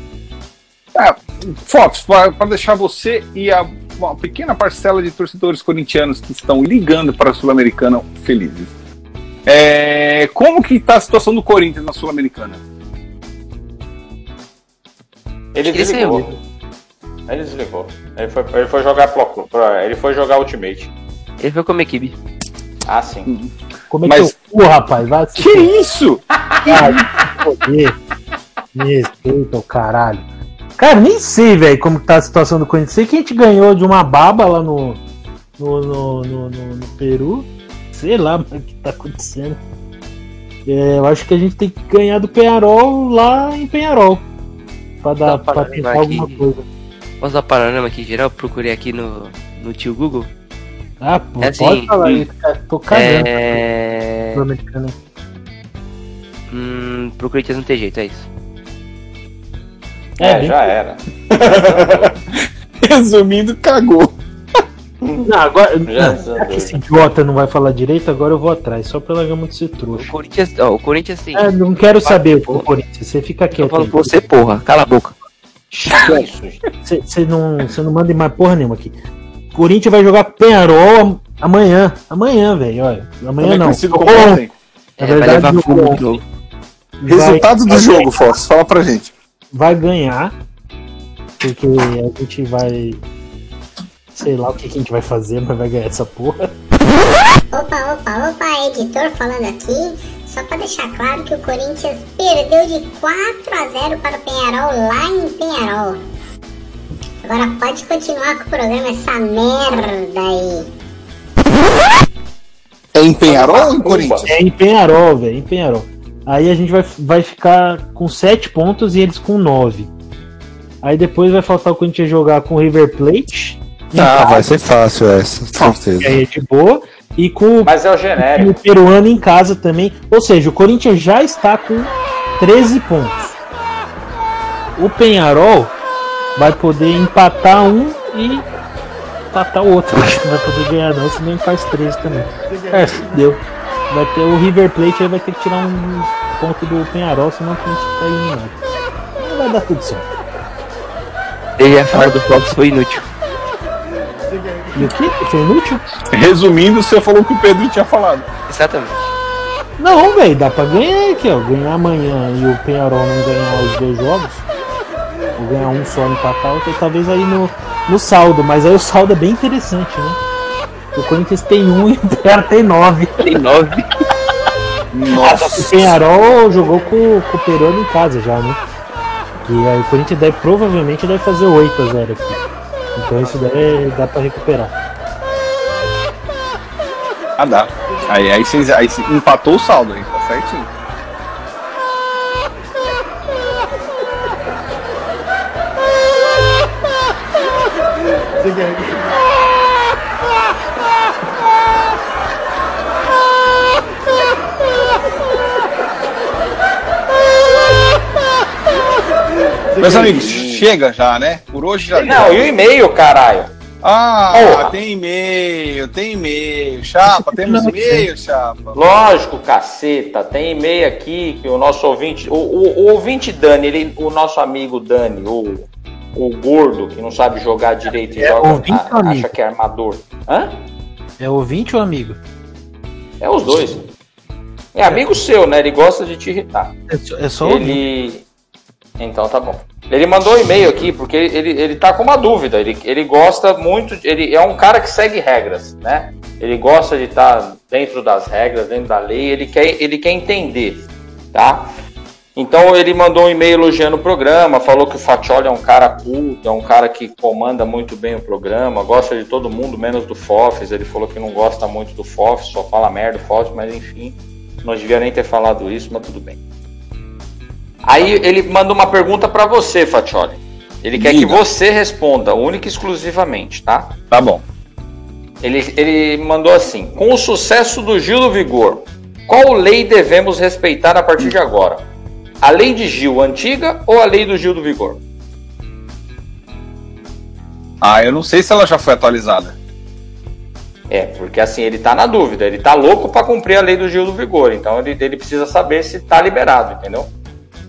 Ah, Fox, para deixar você e a, uma pequena parcela de torcedores corintianos que estão ligando para a Sul-Americana felizes. É, como que tá a situação do Corinthians na Sul-Americana? Ele ele desligou. Ele desligou. Ele foi, ele foi jogar Pro, Pro- ele foi jogar Ultimate. Ele foi como equipe. Ah, sim. Como é Mas- que rapaz? Vai Que isso? foder. Me respeita o caralho. Cara, nem sei, velho, como tá a situação do Corinthians. Sei que a gente ganhou de uma baba lá no. No, no, no, no- Peru. Sei lá mano, o que tá acontecendo. É, eu acho que a gente tem que ganhar do Penharol lá em Penharol. Pra, dar, pra tentar lembrar alguma aqui. coisa. Posso dar panorama aqui geral? Procurei aqui no, no tio Google. Ah, pô, É assim, pode falar isso, cara. Tô cagando. É. Hum, pro Corinthians não tem jeito, é isso. É, bem- já era. Resumindo, cagou. Não, agora. Já já que esse idiota não vai falar direito, agora eu vou atrás, só pela gama de ser O trouxa. Corinthians, ó, o Corinthians tem. É, não quero saber o Porra. Corinthians, você fica Eu quieto. falo aí. pra você, porra. Cala a boca. Isso, gente? Você não, você não manda mais porra nenhuma aqui. Corinthians vai jogar Penharol am- amanhã. Amanhã, velho. Olha. Amanhã Também não. Na É, vai verdade, levar o- de novo. vai- Resultado do jogo, Fox. Fala pra gente. Vai ganhar. Porque a gente vai. Sei lá o que, que a gente vai fazer, mas vai ganhar essa porra. Opa, opa, opa, editor falando aqui. Só pra deixar claro que o Corinthians perdeu de 4 a 0 para o Penharol lá em Penharol. Agora pode continuar com o programa, essa merda aí. É em Penharol ou em. Corinthians? É em Penharol, velho. Em Penharol. Aí a gente vai, vai ficar com 7 pontos e eles com 9. Aí depois vai faltar o Corinthians jogar com o River Plate Ah, vai ser fácil essa, com certeza. Aí é de boa. E com o Mas é o genérico. o peruano em casa também. Ou seja, o Corinthians já está com 13 pontos. O Penharol vai poder empatar um e empatar o outro. Não vai poder ganhar não, senão faz 13 também. É, deu. Vai ter o River Plate aí vai ter que tirar um ponto do Penharol, senão o Corinthians tá eliminado. Não vai dar tudo certo. Ele ia falar do Fox foi inútil. E o que? Foi inútil? Resumindo, você falou que o Pedro tinha falado. Exatamente. Não, velho, dá pra ganhar aqui, ó. Ganhar amanhã e o Penharol não ganhar os dois jogos. Ou ganhar um só empatar, outro, talvez aí no, no saldo. Mas aí o saldo é bem interessante, né? O Corinthians tem um e o Penharol tem nove. Tem nove. O Penharol jogou com, com o Peroni em casa já, né? E aí o Corinthians deve, provavelmente deve fazer 8 a 0 aqui. Então isso daí dá pra recuperar. Ah, dá. Aí, aí, vocês, aí você empatou o saldo aí, tá certinho. Meus amigos, chega já, né? Por hoje já Não, e o e-mail, caralho? Ah, Porra. tem e-mail, tem e-mail. Chapa, temos e-mail, Chapa. Lógico, caceta. Tem e-mail aqui que o nosso ouvinte. O, o- o ouvinte Dani, ele, o nosso amigo Dani, o, o gordo, que não sabe jogar direito e É, joga, ouvinte a- ou amigo? acha que é armador. Hã? É ouvinte ou amigo? É os dois. É amigo seu, né? Ele gosta de te irritar. É só, é só ouvinte. Então tá bom. Ele mandou um e-mail aqui porque ele, ele tá com uma dúvida. Ele, ele gosta muito. Ele é um cara que segue regras, né? Ele gosta de estar dentro das regras, dentro da lei. Ele quer, ele quer entender, tá? Então ele mandou um e-mail elogiando o programa, falou que o Fatioli é um cara culto, é um cara que comanda muito bem o programa, gosta de todo mundo, menos do Fofes. Ele falou que não gosta muito do Fofes, só fala merda do Fofes, mas enfim, não devia nem ter falado isso, mas tudo bem. Aí ele manda uma pergunta pra você, Fatioli. Ele quer que você responda, única e exclusivamente, tá? Tá bom. Ele, ele mandou assim: Com o sucesso do Gil do Vigor, qual lei devemos respeitar a partir de agora? A lei de Gil antiga ou a lei do Gil do Vigor? Ah, eu não sei se ela já foi atualizada. É, porque assim, ele tá na dúvida, ele tá louco pra cumprir a lei do Gil do Vigor, então ele, ele precisa saber se tá liberado, entendeu?